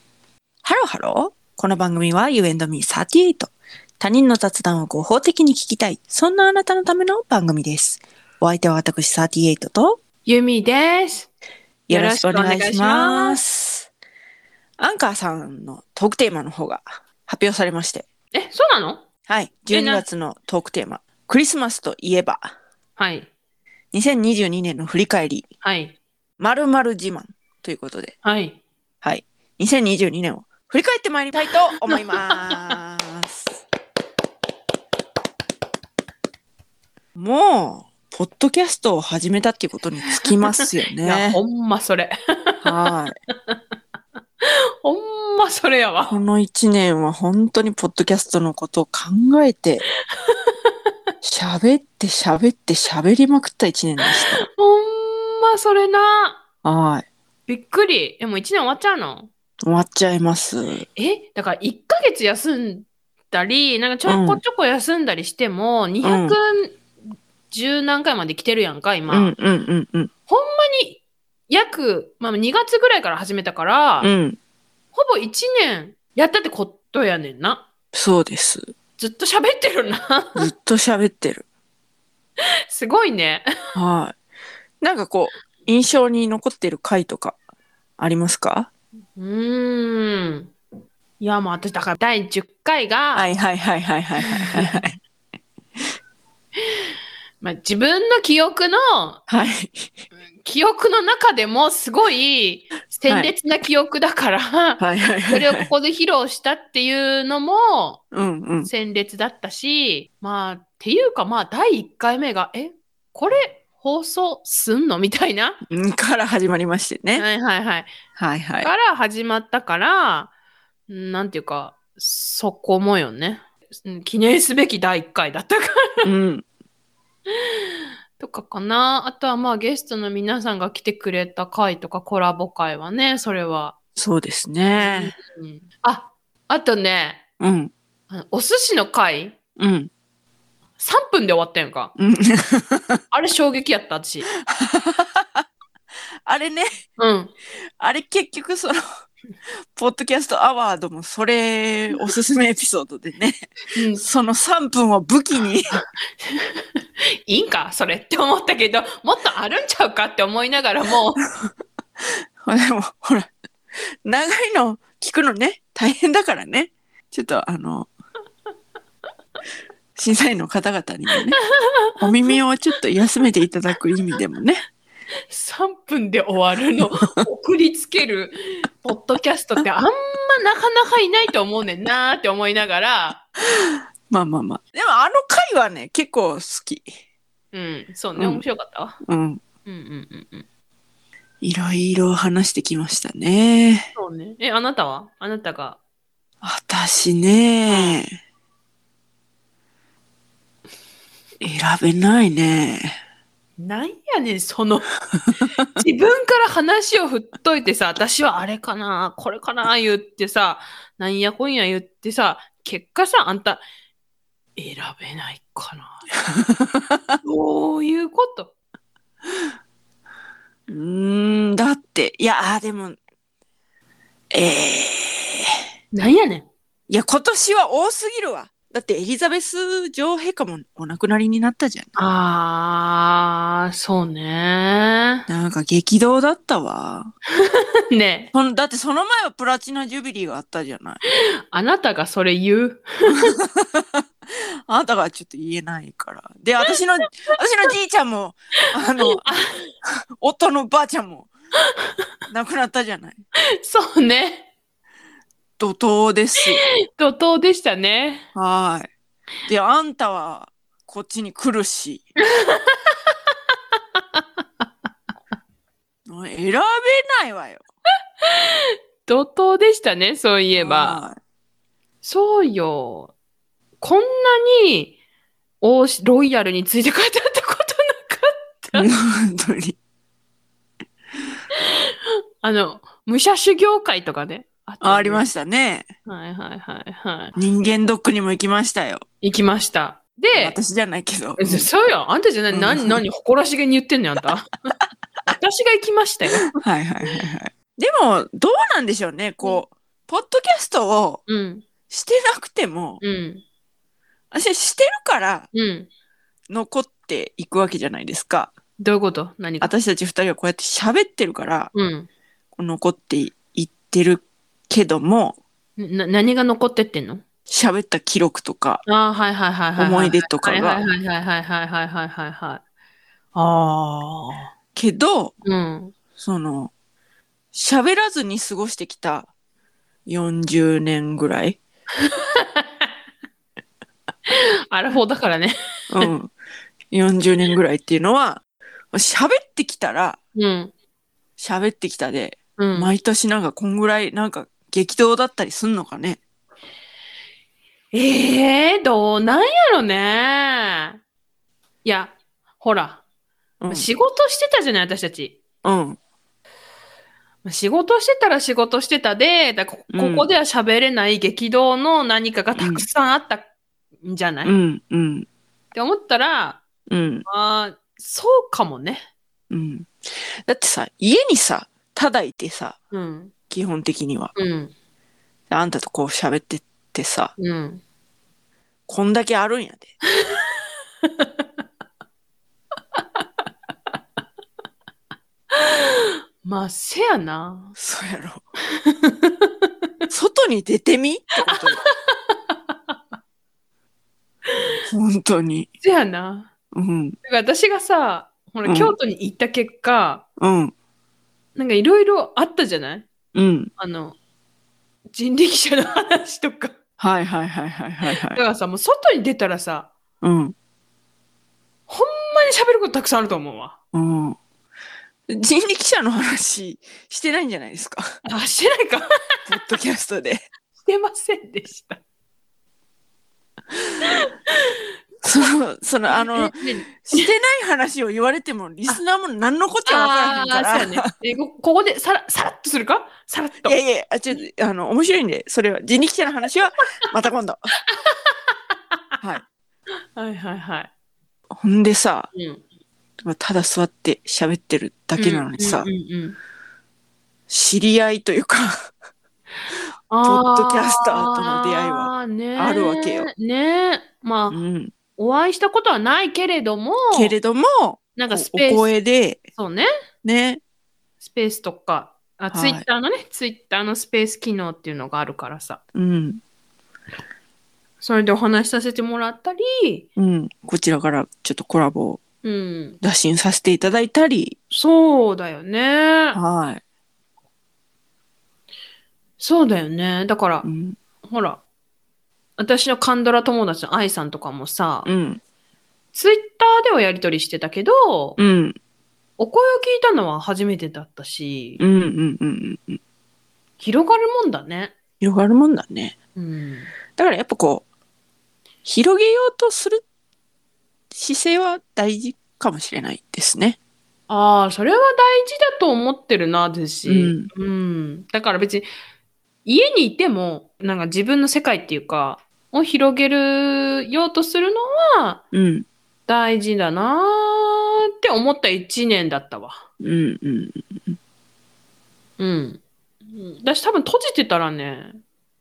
ハローハロー。この番組は You and Me38。他人の雑談を合法的に聞きたい。そんなあなたのための番組です。お相手は私38とゆみです。よろしくお願いしよろしくお願ま。いしますアンカーさんのトークテーマの方が発表されまして。え、そうなのはい。え12な月のトークテーマ。クリスマスといえば、はい。 2022年の振り返り、はい。 〇〇自慢ということで、はい。はい。2022年を振り返ってまいりたいと思います。 もう、ポッドキャストを始めたっていうことにつきますよいや、ね。ほんまそれ。 はい。ほんまそれやわ。この一年は本当にポッドキャストのことを考え て、喋って喋って喋りまくった一年でしほんまそれな。た。はい。びっくり。でも1年終わっちゃうの終わっちゃいます。え、だから1ヶ月休んだり、なんかちょこちょこ休んだりしても、210何回まで来てるやんか、う今。んうんうんうん。ほんまに約、まあ、2月ぐらいから始めたから、うん。ほぼ1年やったってことやねんな。そうです。ずっと喋ってるな。 ずっと喋ってる。すごいね。はい。なんかこう、印象に残ってる回とか、ありますかうーん。いや、もう私、だから第10回が、いはいはいはいはいはいはい。まあ、自分の記憶の、はい。記憶の中でもすごい鮮烈な記憶だから、はいはいそれをはこい。こで披露したっていうのもうんうん。鮮烈だったし、まあ、っていうか、まあ、第1回目が、え、これ、放送すんのみたいな。うんから始まりましてね。はいはいはい。はいはい。から始まったから、なんていうか、そこもよね。うん記念すべき第1回だったから うん。とかかな。あとはまあゲストの皆さんが来てくれた回とかコラボ回はね、それは。そうですね。うん、あ、あとね、うん。あのお寿司の回うん。 3分で終わったやんか。うん あれ衝撃やった、私。あれね、うん。あれ結局その、ポッドキャストアワードもそれおすすめエピソードでね、うん、その3分を武器に、いいんかそれって思ったけど、もっとあるんちゃうかって思いながらも、 でも、ほら、長いの聞くのね、大変だからね。ちょっと、あ の、審査員の方々にもね、お耳をちょっと休めていただく意味でもね。 3分で終わる の送りつけるポッドキャストってあんまなかなかいないと思うねんなーって思いながら、まあまあまあ。でも、あの回はね、結構好き。うん、そうね、うん面白かったわ。うん。うんうんうんうん。いろいろ話してきましたね。そうね。え、あなたはあなたが。私ね、選べないね。なんやねん、その。 自分から話を振っといてさ、私はあれかな、これかな、言ってさ、なんやこんや言ってさ、結果さ、あんた、選べないかな。 どういうことうーん、だって、いや、あー、でも、ええなんやねん。いや、今年は多すぎるわ。だってエリザベス女王陛下もお亡くなりになったじゃん。あー、そうね。なんか激動だったわ。ねそのだってその前はプラチナジュビリーがあったじゃない。えあなたがそれ言 うあなたがちょっと言えないから。で、私の、私のじいちゃんも、あの、夫のばあちゃんも、亡くなったじゃない。そうね。怒涛ですよ。怒涛でしたね。はーい。で、あんたは、こっちに来るし。 選べないわよ。怒涛でしたね、そういえば。はそうよ。こんなに、おしロイヤルについて書いてあったことな かっい。本当に。た。あの、武者修行会とかね。ああありまししたね。たね。はいはいはいは人間ドックにも行きましたよ。い。行きました。で、私じゃないけど。えそうよ。あんたじゃない。うん何、何、誇らしげに言ってんのよ、あん た。私が行きましたよ。はいはいはいはい。でも、どうなんでしょうね。こう、ポッドキャストをうん。してなくても、うん。私してるからうん。残っていくわけじゃないですか。どういうこと何が。私たち二人はこうやって喋ってるから、うん。残っていってるけども、な何が残ってってんの喋った記録とか、ああ、はいはいはいはいはい。思い出とかがはいはいはいはいはいはいはいはいはい。ああ。けど、うん。その、喋らずに過ごしてきた40年ぐらい。アラフォーだからね。うん。40年ぐらいっていうのは、喋ってきたら、うん。喋ってきたで、うん。毎年なんかこんぐらい、なんか激動だったりすんのかね。ええどうなんやろね。いや、ほら、うん。仕事してたじゃない、私たち。うん。仕事してたら仕事してたで、だここうんこでは喋れない激動の何かがたくさんあったんじゃない、うっん。うん。て思ったら、うん。あーそうかもね。うん。だってさ、家にさ、ただいてさ、うん。基本的には。うん。あんたとこう喋ってってさ、うん。こんだけあるんや で。まあ、せやな。そうやろ。外に出てみってこと よ。本当に。せやな。うん。だから私がさ、ほら、うん京都に行った結果、うん。なんかいろいろあったじゃないうん。あの、人力車の話とか。はいはいはいはいはいはだい。からさ、もう外に出たらさ、うん。ほんまに喋ることたくさんあると思うわ。うん。人力車の話してないんじゃないで すか。あ、してないかポッドキャストで。してませんでした。その、その、あの、え、ねしてない話を言われても、リスナーも何のこっちゃわからへあんかあー、ら。そうやね。え、こここでさら、さらっとするかさらっとい。やいや、あちょっと、あの、面白いんで、それは、人力車の話は、また今度。はい。はいはいはほんでさ、い。うん。ただ座って喋ってるだけなのにさ、うんうんうん知り合いというか、ポッドキャスターとの出会いははあるわけよねえ。まあ、うん。お会いしたことはないけれども、けれども、なんおかスペーおス、声で、そうね。ね、スペースとか、あ、はいツイッターのね、ツイッターのスペース機能っていうのがあるからさ、うん、それでお話しさせてもらったり、うん、こちらからちょっとコラボをうん、打診させていただいたり、そうだよね。はそうだよね。だからい。う、ん、ほら、私のカンドラ友達の愛さんとかもさ、うん、ツイッターではやり取りしてたけど、うん、お声を聞いたのは初めてだったし、うん、うん、うん。うん広がるもんだね。広がるもんだね。うん。だからやっぱこう、広げようとする姿勢は大事かもしれないですね。ああ、それは大事だと思ってるな、私。うんうん。だから別に、家にいても、なんか自分の世界っていうか、を広げるようとするのはうん、大事だなーって思った一年だったわ。うん、うん。うん。うん私多分閉じてたらね、